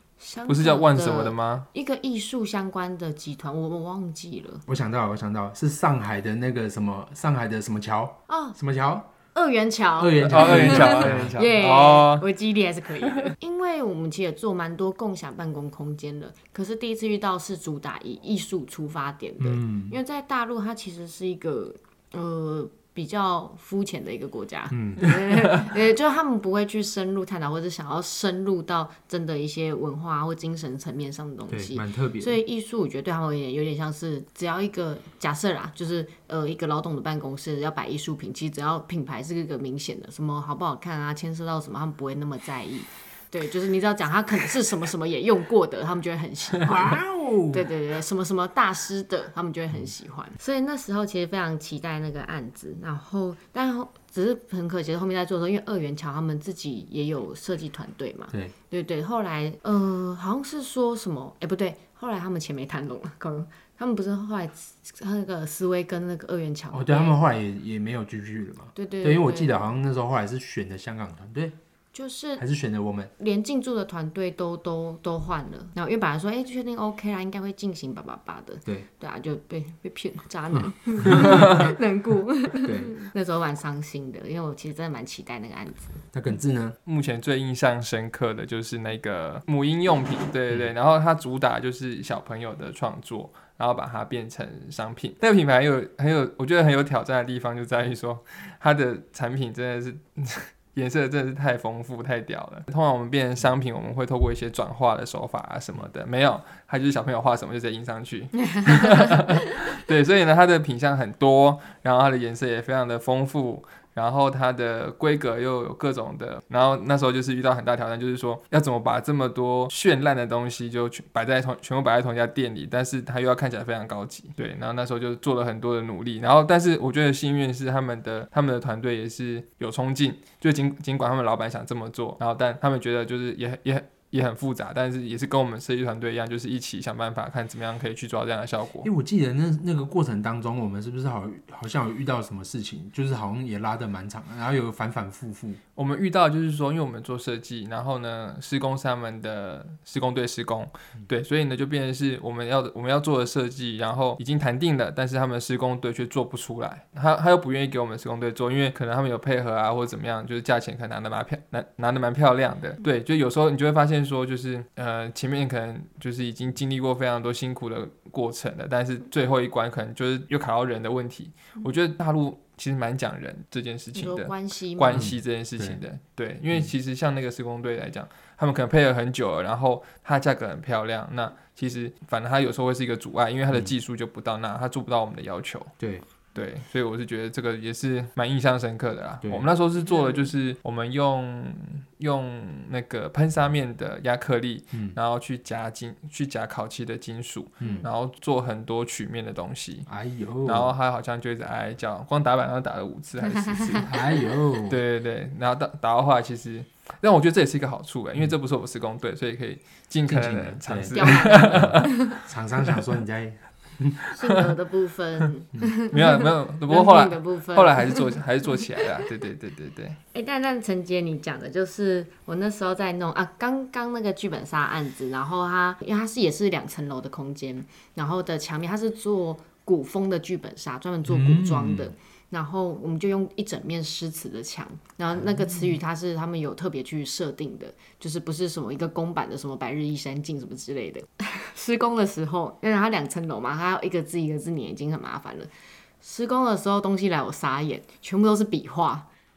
香港不是叫万什么的吗？一个艺术相关的集团，我我忘记了。我想到了，我想到了是上海的那个什么，上海的什么桥，哦，什么桥，二元桥，二元哦，桥，二元桥，二元桥。 耶、哦，我记忆力还是可以的。因为我们其实也做蛮多共享办公空间的，可是第一次遇到是主打以艺术出发点的，因为在大陆它其实是一个呃。比较肤浅的一个国家， 嗯，呃，就是他们不会去深入探讨，或者想要深入到真的一些文化或精神层面上的东西对，。蛮特别的，所以艺术，我觉得对他们而言有点像是，只要一个假设啦，就是呃一个老董的办公室要摆艺术品，其实只要品牌是一个明显的，什么好不好看啊，牵涉到什么，他们不会那么在意。对，就是你只要讲他可能是什么什么也用过的，他们就会很喜 欢。哇哦，对对对，什么什么大师的，他们就会很喜欢。嗯所以那时候其实非常期待那个案子，然后但后只是很可惜，后面在做的时候，因为二元桥他们自己也有设计团队嘛，对对对，后来呃好像是说什么，哎不对，后来他们钱没谈拢了，搞他们不是后来那个思维跟那个二元桥哦，对他们后来也也没有继续了嘛。对对对，因为我记得好像那时候后来是选的香港团队，就是还是选的我们，连进驻的团队都都都换了，然后因为本来说，哎、确定 OK 啦，应该会进行吧吧吧的， 对对啊，就被被骗，渣 男， 难过。对。 那时候蛮伤心的，因为我其实真的蛮期待那个案子。那耿志呢？目前最印象深刻的就是那个母婴用品，对对对，然后它主打就是小朋友的创作，然后把它变成商品。那个品牌有很有，我觉得很有挑战的地方就在于说，它的产品真的是 颜色真的是太丰富太屌了。通常我们变成商品，我们会透过一些转化的手法啊什么的，没有，它就是小朋友画什么就直接印上去。 对，所以呢，它的品相很多，然后它的颜色也非常的丰富，然后它的规格又有各种的，然后那时候就是遇到很大挑战，就是说要怎么把这么多绚烂的东西就全摆在同全部摆在同一家店里，但是它又要看起来非常高级，对，然后那时候就做了很多的努力，然后但是我觉得幸运是他们的他们的团队也是有冲劲，就尽尽管他们老板想这么做，然后但他们觉得就是也很也很。也很复杂，但是也是跟我们设计团队一样，就是一起想办法看怎么样可以去做到这样的效果因。为我记得那那个过程当中，我们是不是好好像有遇到什么事情，就是好像也拉得蛮长，然后有反反复复。我们遇到就是说，因为我们做设计，然后呢，施工是他们的施工队施工，对，所以呢就变成是我们要的我们要做的设计，然后已经谈定了，但是他们施工队却做不出来，他他又不愿意给我们施工队做，因为可能他们有配合啊或者怎么样，就是价钱可能拿的蛮漂拿拿的蛮漂亮嗯的，对，就有时候你就会发现说，就是呃前面可能就是已经经历过非常多辛苦的过程了，但是最后一关可能就是又卡到人的问题，我觉得大陆其实蛮讲人这件事嗯你情说的。关系吗？关系这件事情的。对，嗯因为其实像那个施工队来讲，他们可能配合很久了，然后它价格很漂亮，那其实反正它有时候会是一个阻碍，因为它的嗯技术就不到那，它做不到我们的要求。对，对，所以我是觉得这个也是蛮印象深刻的啦。对嗯我们那时候是做的就是我们用用那个喷砂面的亚克力，嗯然后去夹金去夹烤漆的金属，嗯然后做很多曲面的东西。哎呦， 然后他好像就一直哀哀叫，光打板上打了五次还是四次，哎嗯 呦，，对对对，然后打打到后来，其实，但我觉得这也是一个好处哎，因为这不是我们施工队，所以可以尽可能尽情的地尝试刁。难厂商想说你在性格的部分，没有没有， 不过后人品来的部分，后来还是做还是做起来了啊。对对对对对，哎、但但陈杰，你讲的就是我那时候在弄啊，刚刚那个剧本杀案子，然后它因为它是也是两层楼的空间，然后的墙面它是做古风的剧本杀，专门做古装的。然后我们就用一整面诗词的墙，然后那个词语它是他们有特别去设定的，就是不是什么一个公版的什么“百日依山尽”什么之类的。 施工的时候，因为它两层楼嘛，它要一个字一个字念已经很麻烦了。施工的时候东西来我傻眼，全部都是笔画，